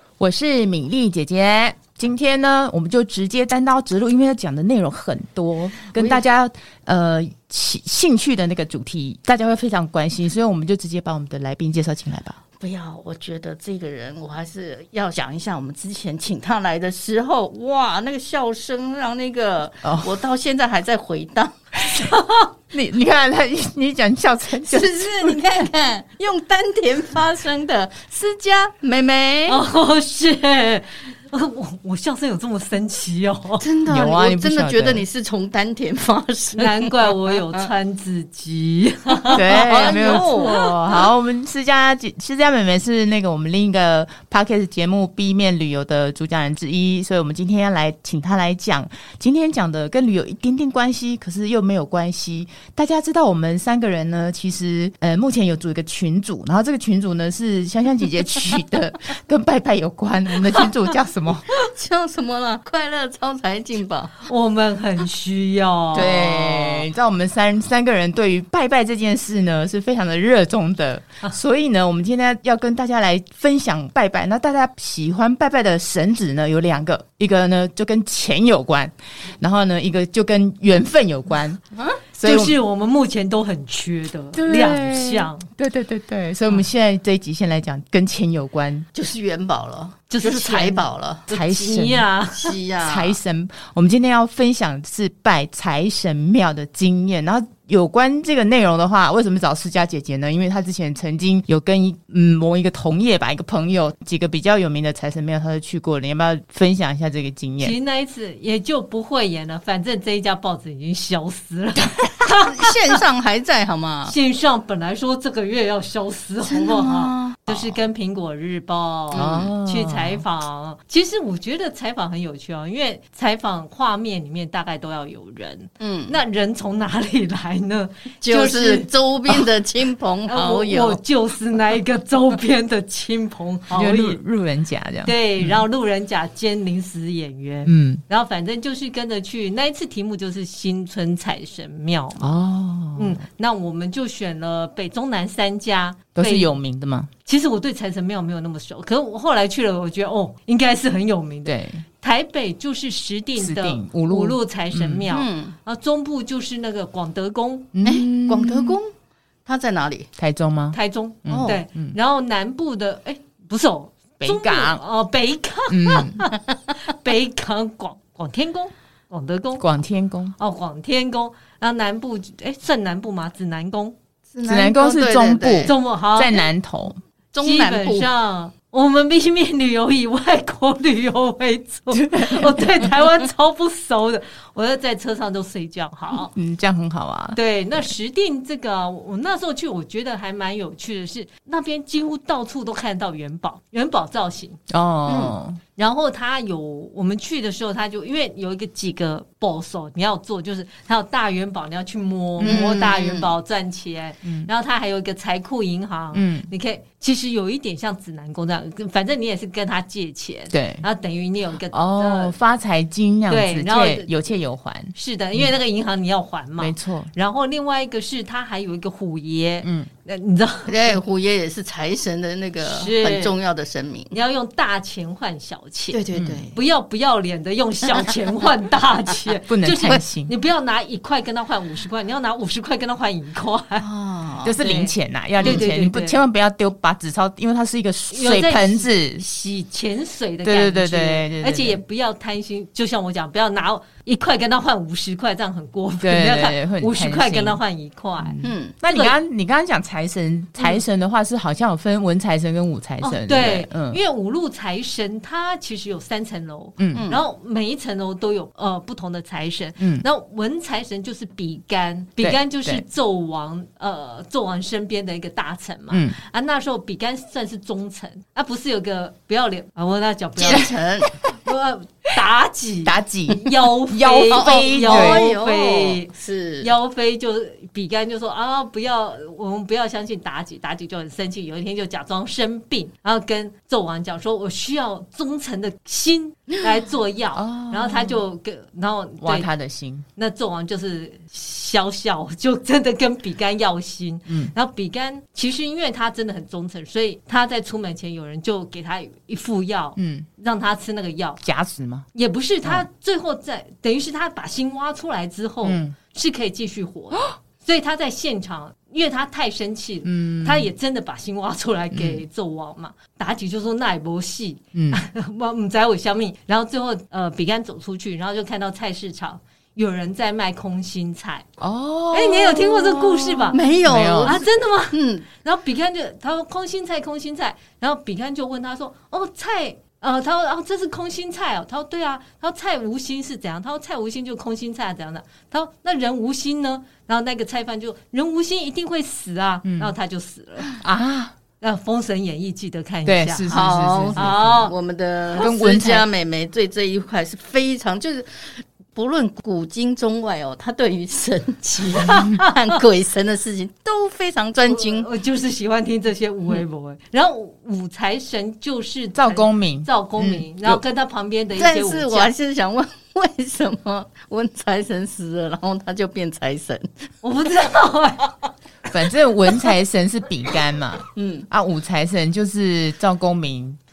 我是米粒姐姐。今天呢，我们就直接单刀直入，因为要讲的内容很多，跟大家呃兴兴趣的那个主题，大家会非常关心，所以我们就直接把我们的来宾介绍进来吧。不要，我觉得这个人，我还是要讲一下。我们之前请他来的时候，哇，那个笑声让那个、哦我到现在还在回荡， 你你看他，你讲笑 成是不 是？你看看，用丹田发声的思佳妹妹， 哦，是，哦我我笑声有这么神 奇哦，真的，有啊我你不真的晓觉得得你是从丹田发声。难怪我有穿子机。 对，没有哎呦错。好，我们思佳姐、思佳妹妹是那个我们另一个 podcast 节目《B 面旅游》的主讲人之一，所以我们今天要来请她来讲。今天讲的跟旅游一点点关系，可是又没有关系。大家知道我们三个人呢，其实呃目前有组一个群组，然后这个群组呢是香香姐姐取的，跟拜拜有关。我们的群组叫什么？叫什么了？快乐招财进宝。 我们很需要。对，你知道我们三三个人对于拜拜这件事呢是非常的热衷的，所以呢，我们今天要跟大家来分享拜拜。那大家喜欢拜拜的神旨呢有两个，一个呢就跟钱有关，然后呢一个就跟缘分有关。所以就我们是我们目前都很缺的对两项，对对对对，所以我们现在这一集先来讲跟钱有关， 就是元宝了，就是就是钱财宝了，啊财神。呀，鸡呀、 财神，我们今天要分享是拜财神庙的经验。然后有关这个内容的话，为什么找思佳姐姐呢？因为她之前曾经有跟一嗯某一个同业吧，一个朋友几个比较有名的财神庙，她都去过了。你要不要分享一下这个经其验？实那一次也就不会演了，反正这一家报纸已经消失 了。线上还在好吗？线上本来说这个月要消失，好不好？吗？就是跟苹果日报、哦去采访。其实我觉得采访很有趣哦，因为采访画面里面大概都要有人，嗯，那人从哪里来呢？就是周边的亲朋呃好我我友，就是那一个周边的亲朋好就路友，路人甲这样。对，然后路人甲兼临时演员，嗯，然后反正就是跟着去。那一次题目就是新春财神庙嘛，哦，嗯，那我们就选了北中南三家，都是北有名的嘛。其实我对财神庙没有那么熟，可是我后来去了，我觉得哦，应该是很有名的。对，台北就是石碇石的碇五路财神庙，嗯，然后中部就是那个广德宫、哎、嗯广德宫它在哪里？台中吗？台中，哦对，然后南部的哎不是哦，北中部港哦，北 港 嗯，北港广广天宫、广德宫广天宫。哦，广天宫，然后南部哎算南部吗？指南宫，指南宫是中部对对对中部好，在南投，中基南本部。上我们 B 面旅游以外国旅游为 主，我对台湾超不熟的，我要在车上都睡觉。好，嗯，这样很好啊。对，那石定这个，我那时候去，我觉得还蛮有趣的是，那边几乎到处都看得到元宝，元宝造型。哦，然后它有，我们去的时候，它就因为有一个几个 boss 哦你要做，就是它有大元宝，你要去摸嗯摸大元宝赚钱。嗯然后它还有一个财库银行，嗯，你可以其实有一点像指南宫这样，反正你也是跟他借钱，对。然后等于你有一个哦，呃发财金那样子，对然后借有借有还，是的，因为那个银行你要还嘛没。错，然后另外一个是他还有一个虎爷，嗯，，那你知道对，虎爷也是财神的那个是很重要的神明。你要用大钱换小钱，对对对，不要不要脸的用小钱换大钱 不能就是贪心，你不要拿一块跟他换五十块，你要拿五十块跟他换一块。啊就，是零钱呐，要零哦对对钱，对你不对千万不要丢把纸钞，因为它是一个水盆子，洗潜水的感对觉，对对对对对而且也不要贪心，就像我讲，不要拿一块跟他换五十块，这样很过分。对对对会很五十贪块心跟他换一块。嗯，那你这刚个刚你刚刚讲财神，财神的话是好像有分文财神跟武财哦神，，对对，，嗯因为五路财神它其实有三层楼，嗯然后每一层楼都有呃不同的财神，嗯，然后文财神就是比干，比对干就是对纣王呃纣王身边的一个大臣嘛，嗯，啊那时候 比干算是忠臣，啊不是有个不要脸啊我那讲不要奸臣不要妲己、妲己妖妖妃妃、对妖妃。哎是妖妃就比干就说啊，不要，我们不要相信妲己，妲己就很生气。有一天就假装生病，然后跟纣王讲说，我需要忠诚的心来做药。哦然后他就跟，然后挖对，他的心，那纣王就是小小就真的跟比干要心，嗯，然后比干其实因为他真的很忠诚，所以他在出门前有人就给他一副药，嗯，让他吃那个药，假死吗？也不是他最后在、等于是他把心挖出来之后、嗯是可以继续活的，所以他在现场，因为他太生气了。嗯，他也真的把心挖出来给纣王嘛，妲己就说那也不戏，嗯， 我唔在我消命。然后最后呃，比干走出去，然后就看到菜市场有人在卖空心菜。哦，哎、你也有听过这个故事吧？没有没有啊，真的吗？嗯，然后比干就他说空心菜，空心菜。然后比干就问他说：“哦，菜，呃，他说哦，这是空心菜哦。”他说：“对啊。”他说：“菜无心是怎样？”他说：“菜无心就空心菜怎样的？”他说：“那人无心呢？”然后那个菜贩就：“人无心一定会死啊！”嗯然后他就死了。啊？那《封神演义》记得看一对，下是是。是好是是，好，我们的跟思文采佳美眉对这一块是非常就是。不论古今中外哦，她对于神奇和鬼神的事情都非常专 精。我我就是喜欢听这些无为不为。然后五财神就是嗯赵公明，赵公明，嗯然后跟他旁边的一但些武是我将还是想问，为什么文财神死了，然后他就变财神？我不知道哎、反正文财神是比干嘛，嗯啊，武财神就是赵公明，